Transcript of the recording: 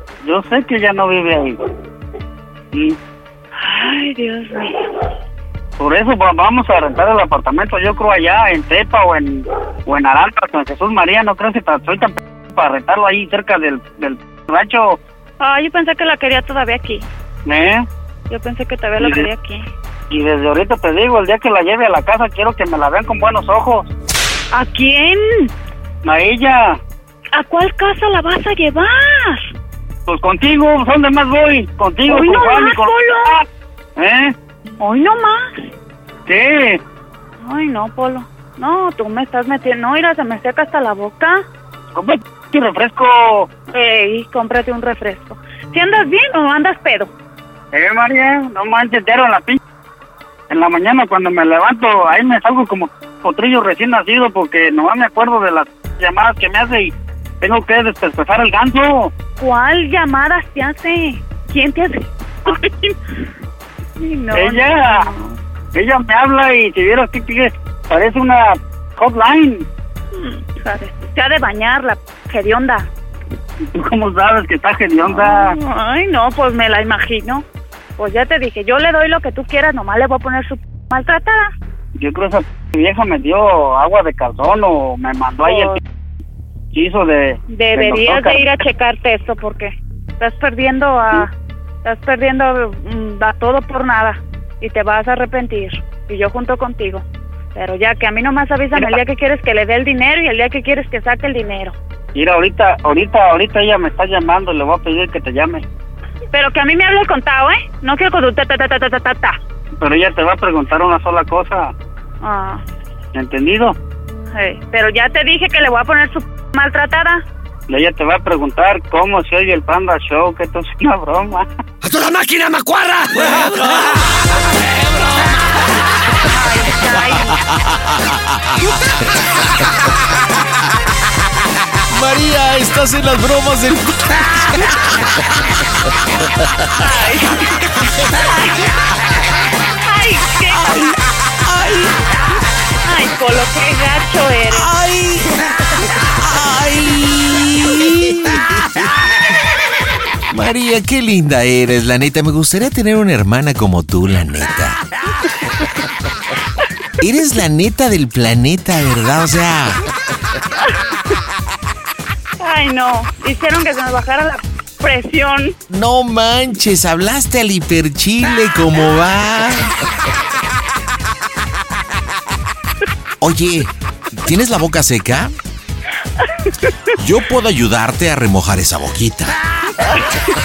Yo sé que ella no vive ahí. Y Ay, Dios mío. por eso va- vamos a rentar el apartamento, yo creo allá en Tepa o en, o en Arantas, con Jesús María, no creo que ta- soy tan p- para rentarlo ahí cerca del, del rancho, Ay, Ah, yo pensé que la quería todavía aquí. ¿eh? Yo pensé que todavía la Sí. quería aquí. Y desde ahorita te digo, el día que la lleve a la casa quiero que me la vean con buenos ojos. ¿A quién? A ella. ¿A cuál casa la vas a llevar? Pues contigo, ¿dónde más voy? Contigo, Hoy con no Juan y más, con- ¿Eh? Hoy no más. ¿Qué? Ay, no, Polo. No, tú me estás metiendo. No, mira, se me seca hasta la boca. Compra un refresco. Ey, cómprate un refresco. ¿Si andas bien o andas pedo? Eh, María, no manches, te en la pinche. En la mañana cuando me levanto, ahí me salgo como potrillo recién nacido porque nomás me acuerdo de las llamadas que me hace y tengo que despespezar el ganso. ¿Cuál llamada te hace? ¿Quién te hace? Ay, no, ella, ella me habla y si vieras que que parece una hotline. no, ¿sabes? Se ha de bañar la p- onda. ¿Tú cómo sabes que está hedionda? Ay, no, pues me la imagino. Pues ya te dije, yo le doy lo que tú quieras, nomás le voy a poner su p- maltratada. Yo creo que esa vieja me dio agua de calzón o me mandó ahí el hechizo de... del Oh. Deberías doctor de ir a Car- checarte esto porque estás perdiendo a estás perdiendo mm, a todo por nada y te vas a arrepentir y yo junto contigo. Pero ya que a mí nomás avísame el día que quieres que le dé el dinero y el día que quieres que saque el dinero. Mira, ahorita, ahorita, ahorita ella me está llamando, le voy a pedir que te llame. Pero que a mí me hable el contado, ¿eh? No quiero con tu ta ta ta ta ta ta ta. Pero ella te va a preguntar una sola cosa, Ah, ¿entendido? hey, Pero ya te dije que le voy a poner su p- maltratada. Ella te va a preguntar cómo se oye el Panda Show, que esto es una broma. ¡Esto la máquina macuarra! María, estás en las bromas del... Ay, qué ay. Ay, Polo, qué gacho eres. Ay. Ay. María, qué linda eres, la neta. Me gustaría tener una hermana como tú, la neta. Eres la neta del planeta, ¿verdad? O sea, Ay, no. Hicieron que se nos bajara la presión. no manches, hablaste al hiperchile, ¿cómo va? Oye, ¿tienes la boca seca? Yo puedo ayudarte a remojar esa boquita.